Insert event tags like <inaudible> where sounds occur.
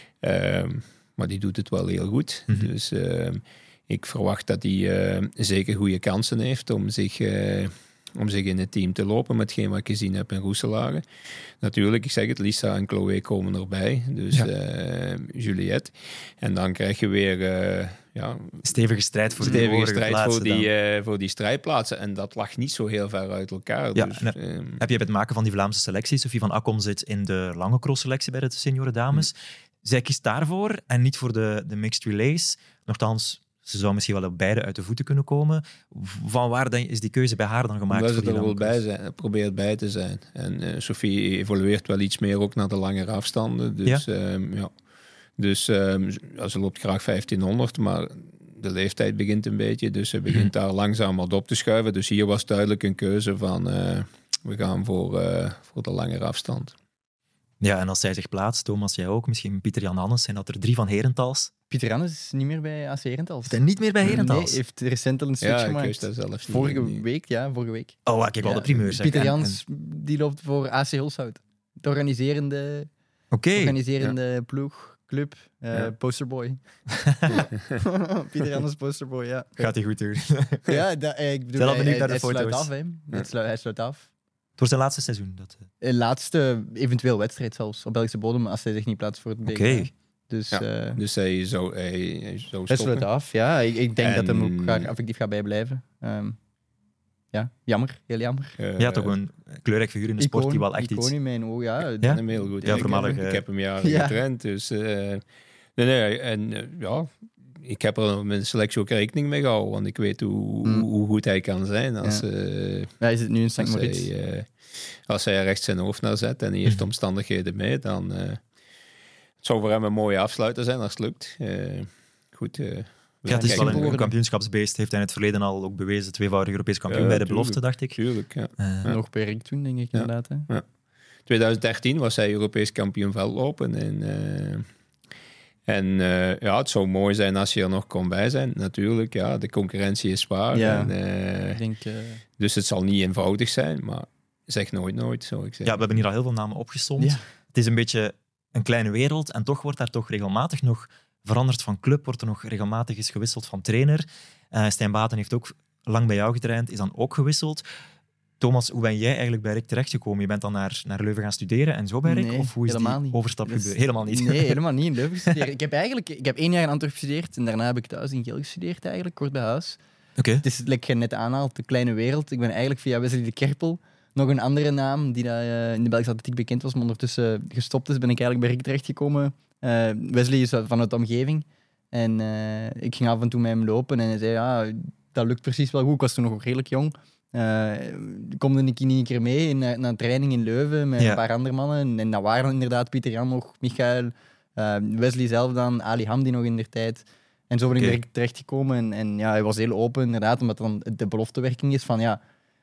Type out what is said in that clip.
Ehm, maar die doet het wel heel goed. Mhm. Dus ehm, ik verwacht dat hij eh, zeker goede kansen heeft om zich, eh, om zich in het team te lopen, met hetgeen wat ik gezien heb in Roeselare. Natuurlijk, ik zeg het, Lisa en Chloe komen erbij. Dus Ja. eh, Juliette. En dan krijg je weer ja, Stevige strijd voor die stevige vorige strijd voor die, voor die strijdplaatsen. En dat lag niet zo heel ver uit elkaar. Ja, dus, en, ehm, Heb je bij het maken van die Vlaamse selectie, Sophie van Akkom zit in de lange cross-selectie bij de senioren dames. Zij kiest daarvoor en niet voor de, de mixed relays. Nochtans, ze zou misschien wel op beide uit de voeten kunnen komen. Van waar is die keuze bij haar dan gemaakt? Omdat ze er wel bij zijn, probeert bij te zijn. En eh Sophie evolueert wel iets meer ook naar de langere afstanden. Dus ja. ja. Dus ja, ze loopt graag 1500, maar de leeftijd begint een beetje. Dus ze begint daar langzaam wat op te schuiven. Dus hier was duidelijk een keuze van eh, we gaan voor, eh, voor de langere afstand. Ja, en als zij zich plaatst, Thomas, jij ook, misschien Pieter Jan Hannes, zijn dat er drie van Herentals. Pieter Jannes is niet meer bij AC Herentals. Is hij niet meer bij Herentals? Nee, heeft recent al een switch Ja, gemaakt. dat niet. Vorige niet. week, ja, vorige week. Oh, kijk wel Ja, de primeur. zeg. Pieter En- Jans, die loopt voor AC Hulshout. Het organiserende, en- Oké, organiserende ploeg, club, eh, Ja. posterboy. <laughs> Pieter Jans posterboy, ja. gaat hij goed doen. Ja, dat, eh, ik bedoel, Zijn al hij, naar de hij sluit af, hè. Hij, sluit, hij sluit af. Het wordt zijn laatste seizoen. Dat, eh. Eh, Laatste, eventueel wedstrijd zelfs, op Belgische bodem, als hij zich niet plaatst voor het BK. Oké. Dus Ja, eh, Dus hij zou, hij, hij zou hij sluit stoppen. af, ja. Ik, ik denk dat hem ook graag effectief gaat bijblijven. Ehm, ja, jammer, heel jammer. Eh, ja, toch een kleurrijk figuur in de sport die wel echt icoon iets... in mijn ogen, ja. Ja? Hem heel goed. Ja, Ik voormalig, heb- Ik heb hem jaren Ja. getraind. Dus, eh, nee, nee, en ja, ik heb er met de selectie ook rekening mee gehouden. Want ik weet hoe, Mm. hoe goed hij kan zijn als, Ja. eh, Hij zit nu in St. als, Moritz. hij, eh, als hij er recht zijn hoofd naar zet en hij heeft Mhm. omstandigheden mee, dan eh, het zou voor hem een mooie afsluiter zijn als het lukt. Eh, goed. eh, Ja, het is wel een, kampioenschapsbeest. Heeft hij in het verleden al ook bewezen. Tweevoudig Europees kampioen Ja, bij de tuurlijk. belofte, dacht ik. Tuurlijk, ja. Eh, Nog per ik toen, denk ik, Ja. inderdaad. Hè. 2013 was hij Europees kampioen veldlopen. En, eh, en eh, ja, het zou mooi zijn als je er nog kon bij zijn. Natuurlijk, ja, de concurrentie is zwaar. Ja. En, eh, Ik denk, eh, dus het zal niet eenvoudig zijn, maar zeg nooit nooit, zou ik ja, zeggen. we hebben hier al heel veel namen opgesomd. Ja. Het is een beetje een kleine wereld en toch wordt daar toch regelmatig nog veranderd van club, wordt er nog regelmatig eens gewisseld van trainer. Eh Stijn Baten heeft ook lang bij jou getraind, is dan ook gewisseld. Thomas, hoe ben jij eigenlijk bij Rick terechtgekomen? Je bent dan naar, naar Leuven gaan studeren en zo bij Rick? Nee, of hoe is die niet. overstap is- gebeurd? Helemaal niet. Nee, <laughs> helemaal niet in Leuven gestudeerd. ik heb eigenlijk ik heb één jaar in Antwerpen gestudeerd en daarna heb ik thuis in Geel gestudeerd, eigenlijk, kort bij huis. Oké. Het is, like je net aanhaalt, de kleine wereld. Ik ben eigenlijk via Wesley de Kerpel, nog een andere naam die daar, eh, in de Belgische atletiek bekend was, maar ondertussen gestopt is, ben ik eigenlijk bij Rick terechtgekomen. Eh Wesley is vanuit de omgeving en eh, ik ging af en toe met hem lopen en hij zei, ja, dat lukt precies wel goed. Ik was toen nog redelijk jong. Eh komde ik in een keer mee in, naar een training in Leuven met Ja. een paar andere mannen. En, en dat waren inderdaad Pieter Jan nog, Michael, eh, Wesley zelf dan, Ali Hamdi nog in der tijd. En zo ben ik direct terechtgekomen. En, en ja, hij was heel open, inderdaad, omdat dan de beloftewerking is van ja,